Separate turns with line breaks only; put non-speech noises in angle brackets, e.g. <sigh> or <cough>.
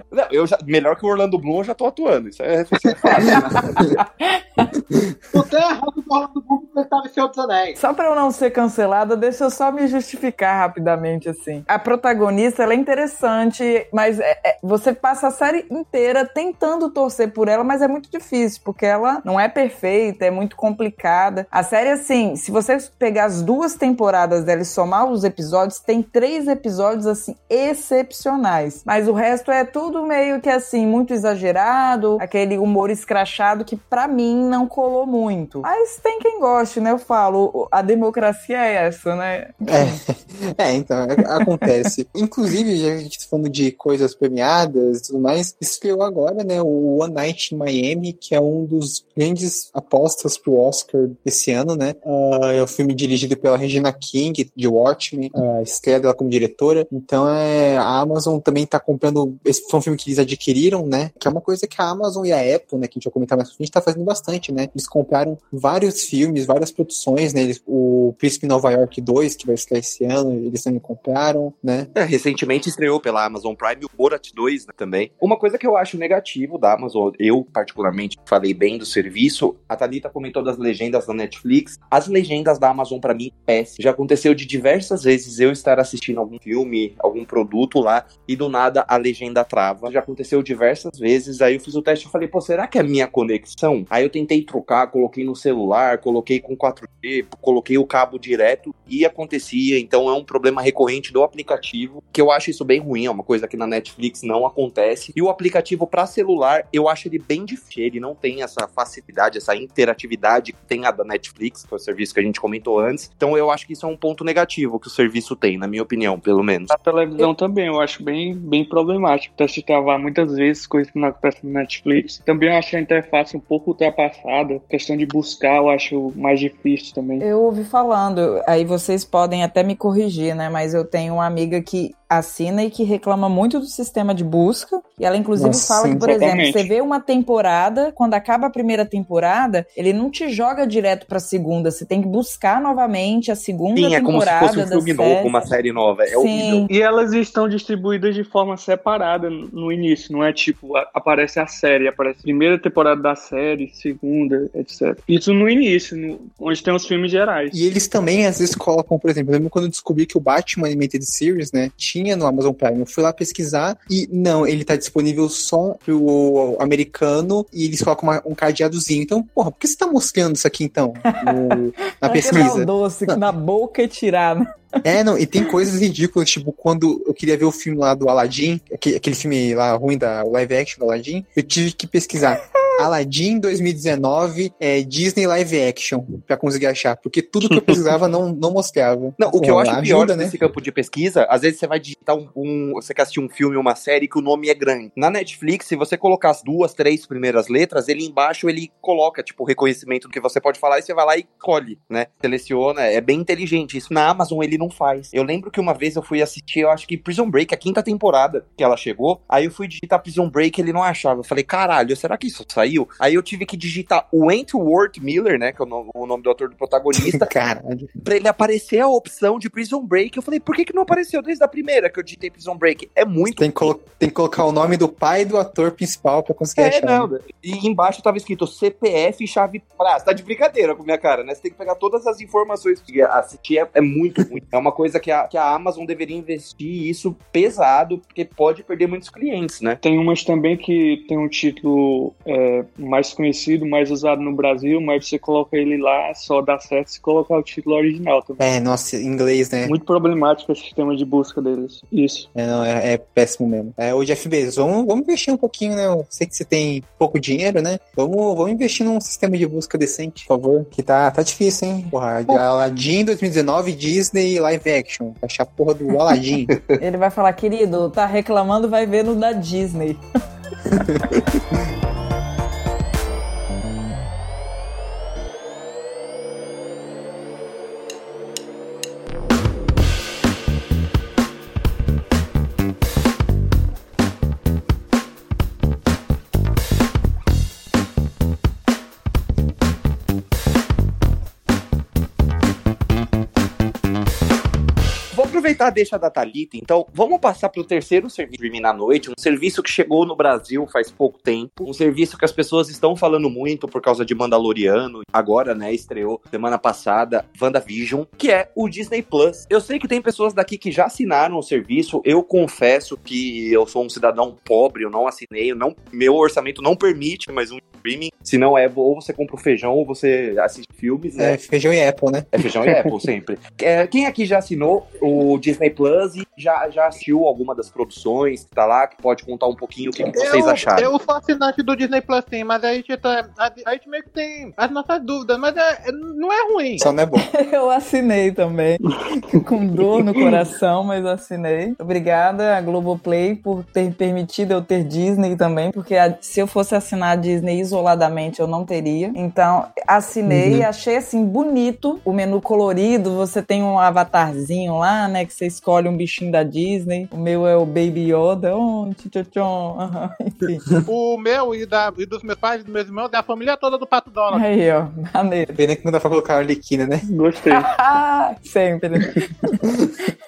Não, eu já, melhor que o Orlando Bloom, eu já tô atuando. Isso é, isso é fácil.
tem errado do Orlando Bloom porque ele tava em Senhor dos Anéis.
Só pra eu não ser cancelada, deixa eu só me justificar rapidamente, assim. A protagonista, ela é interessante, mas é- é- você passa a série inteira tentando torcer por ela, mas é muito difícil, porque ela não é perfeita, é muito complicada. A série, assim, se você pegar as duas temporadas dela e somar os episódios, tem três episódios, assim, excepcionais. Mas o resto é tudo meio que, assim, muito exagerado, aquele humor escrachado que, pra mim, não colou muito. Mas tem quem goste, né? Eu falo, a democracia é essa, né?
É, <laughs> é então, é- acontece. <laughs> Inclusive, já que a gente tá falando de coisas premiadas e tudo mais, estreou agora, né, o One Night in Miami, que é um dos grandes apostas pro Oscar esse ano, né? Ah, é um filme dirigido pela Regina King, de Watchmen, a estreia dela como diretora. Então, é, a Amazon também tá comprando, esse foi um filme que eles adquiriram, né? Que é uma coisa que a Amazon e a Apple, né, que a gente vai comentar mais pra frente, tá fazendo bastante, né? Eles compraram vários filmes, várias produções, né? Eles, o Príncipe Nova York 2, que vai estrear esse ano, eles também compraram, né?
É, recentemente estreou pela Amazon Prime o Borat 2 né, também. Uma coisa que eu acho negativo da Amazon, eu particularmente falei bem do serviço, a Thalita comentou das legendas da Netflix. As legendas da Amazon, pra mim, péssimas. Já aconteceu de diversas vezes eu estar assistindo algum filme, algum produto lá, e do nada a legenda trava. Já aconteceu diversas vezes, aí eu fiz o teste e falei, pô, será que é a minha conexão? Aí eu tentei trocar, coloquei no celular, coloquei com 4G, coloquei o cabo direto e acontecia. Então é um problema recorrente do aplicativo, que eu acho isso bem ruim, é uma coisa que na Netflix não acontece. E o aplicativo para celular, eu acho ele bem difícil, ele não tem essa facilidade, essa interatividade que tem a da Netflix, que é o serviço que a gente comentou antes. Então eu acho que isso é um ponto negativo que o serviço tem, na minha opinião, pelo menos.
A televisão também, eu acho bem, bem problemático. Tá se travar muitas vezes, coisas que não acontecem no Netflix. Também eu acho a interface um pouco ultrapassada. questão de buscar, eu acho mais difícil também.
Eu ouvi falando, aí vocês podem até me corrigir, né? Mas eu tenho uma amiga que assina e que reclama muito do sistema de busca. E ela, inclusive,
Nossa,
fala que, por
exatamente.
exemplo, você vê uma temporada, quando acaba a primeira temporada, ele não te joga direto pra segunda. Você tem que buscar novamente a segunda
Sim, é como se
temporada
fosse um filme
série.
novo, uma série nova. É
Sim.
horrível.
E elas estão distribuídas de forma separada no início, não é tipo, aparece a série, aparece a primeira temporada da série, segunda, etc. Isso no início, no- onde tem os filmes gerais.
E eles também, às vezes, colocam, por exemplo, eu lembro quando eu descobri que o Batman Animated Series, né, tinha no Amazon Prime. Eu fui lá pesquisar e não, ele tá disponível só pro americano e eles colocam uma- um cadeadozinho. Então, porra, por que você tá mostrando isso aqui então? no- <laughs> na
que
pesquisa?
doce
Não.
na boca e tirar. né?
É, não, e tem coisas ridículas, tipo, quando eu queria ver o filme lá do Aladdin, aquele, aquele filme lá ruim da live action do Aladdin, eu tive que pesquisar. Aladdin 2019 é Disney live action pra conseguir achar, porque tudo que eu pesquisava não, não mostrava.
Não, o que eu acho
ajuda,
pior
né?
nesse campo de pesquisa, às vezes você vai digitar um, um- Você quer assistir um filme, uma série que o nome é grande. Na Netflix, se você colocar as duas, três primeiras letras, ele embaixo ele coloca, tipo, o reconhecimento do que você pode falar e você vai lá e colhe, né? Seleciona, é bem inteligente. Isso na Amazon ele não faz. Eu lembro que uma vez eu fui assistir, eu acho que Prison Break, a quinta temporada que ela chegou. Aí eu fui digitar Prison Break ele não achava. Eu falei, caralho, será que isso saiu? Aí eu tive que digitar Wentworth Miller, né? Que é o nome, o nome do ator do protagonista. <laughs>
Caralho.
pra ele aparecer a opção de Prison Break. Eu falei, por que, que não apareceu desde a primeira que eu digitei Prison Break? É muito.
Tem que, tem que colocar o nome do pai do ator principal pra conseguir
É,
achar.
não. E embaixo tava escrito CPF chave. Ah, você tá de brincadeira com a minha cara, né? Você tem que pegar todas as informações. Porque assistir é, é muito <laughs> ruim. É uma coisa que a, que a Amazon deveria investir isso pesado, porque pode perder muitos clientes, né?
Tem umas também que tem um título é, mais conhecido, mais usado no Brasil, mas você coloca ele lá, só dá certo se colocar o título original também.
É, nossa, em inglês, né?
Muito problemático esse sistema de busca deles. Isso.
É, não, é, é péssimo mesmo. É, o Jeff Bezos, vamos, vamos investir um pouquinho, né? Eu sei que você tem pouco dinheiro, né? Vamos, vamos investir num sistema de busca decente, por favor. Que tá, tá difícil, hein? Porra, Aladdin 2019, Disney live action. Achar a porra do Aladdin. <laughs>
Ele vai falar, querido, tá reclamando, vai ver no da Disney. <laughs>
aproveitar a deixa da Thalita, então vamos passar pro terceiro serviço de na noite, um serviço que chegou no Brasil faz pouco tempo, um serviço que as pessoas estão falando muito por causa de Mandaloriano, agora, né, estreou semana passada, WandaVision, que é o Disney Plus. Eu sei que tem pessoas daqui que já assinaram o serviço, eu confesso que eu sou um cidadão pobre, eu não assinei, eu não, meu orçamento não permite mais um streaming, se não é, ou você compra o feijão ou você assiste filmes, né?
é, feijão e Apple, né?
É feijão e Apple, <laughs> sempre. É, quem aqui já assinou o Disney Plus e já, já assistiu alguma das produções que tá lá, que pode contar um pouquinho o que, que vocês
eu,
acharam?
Eu sou assinante do Disney Plus, sim, mas a gente, tá, a, a gente meio que tem as nossas dúvidas, mas é, é- não é ruim.
Só não é bom. <laughs>
Eu assinei também. <laughs> Com dor no coração, mas assinei. Obrigada a Globoplay por ter permitido eu ter Disney também, porque a- se eu fosse assinar a Disney isoladamente, eu não teria. Então, assinei,
Uhum.
achei assim bonito o menu colorido. Você tem um avatarzinho lá, né? Que você escolhe um bichinho da Disney. O meu é o Baby Yoda. Oh, <laughs> Enfim.
O meu e, da, e dos meus pais e dos meus irmãos é a família toda do Pato Donald.
Aí, ó, maneiro.
Pena que não dá pra colocar a Arlequina, né?
Gostei. <laughs>
Sempre. <laughs>